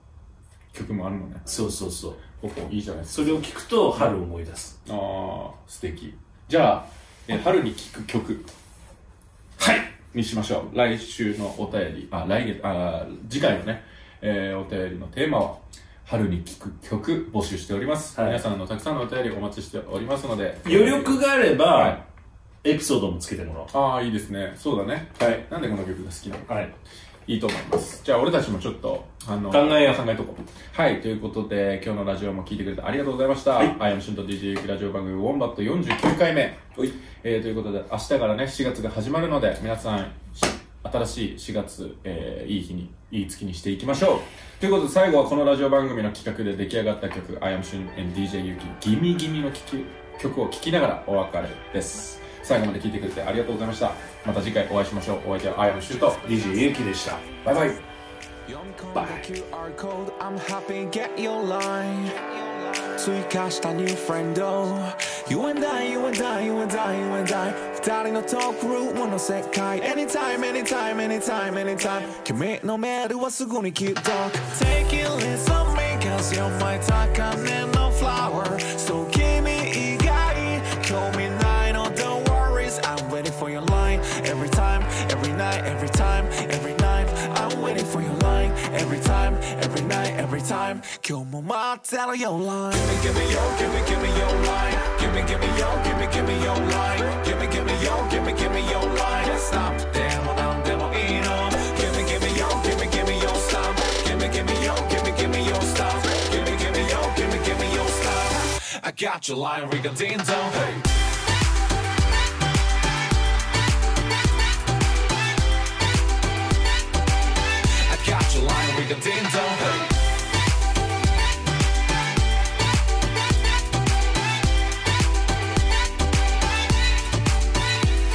曲もあるもんねそうそうそうここいいじゃないですかそれを聴くと春を思い出すああ素敵じゃあえ春に聴く曲はいにしましょう来週のお便りあ来月あ次回のね、えーお便りのテーマは春に聴く曲募集しております、はい皆さんのたくさんのお便りお待ちしておりますので余力があればはエピソードもつけてもらおうああいいですねそうだねはいなんでこの曲が好きなのかはい。いいと思いますじゃあ俺たちもちょっとあの考えよう考えとこうはいということで今日のラジオも聞いてくれてありがとうございました、アイアムシュンと DJ ゆきラジオ番組ウォンバット49回目えーということで明日からね4月が始まるので皆さんし新しい4月、えーいい日にいい月にしていきましょうということで最後はこのラジオ番組の企画で出来上がった曲「I am Shun and DJ ゆきギミギミの聴き曲を聴きながらお別れです最後まで聴いてくれてありがとうございましたまた次回お会いしましょうお相手は I am Shun と DJ ゆうきでした。バイバイ Yum come the QR code, I'm happy, get your line. 追加した new friend oh You and I, you and I, you and I, you and I 二人のトークルームの世界 Anytime, anytime, anytime, anytime 君のメールはすぐに keep talk Take it, listen me, cause you're my 高嶺の flower So 君以外興味ないの oh, Don't worries, I'm waiting for your line Every time, every night, every time, every night I'm waiting for your line Every time, every night, every time 今日も待ってるよ line Give me, give me your, give me, give me your line Give me, give me your, give me, give me your line Give me, give me your, give me, give me your line Stop でもなんでもいいの Give me, give me your, give me, give me your stop Give me, give me your, give me, give me your stop Give me, give me your, give me, give me your stop I got your line, ring a ding dong Hey I got your line, we can ding dong. Hey. I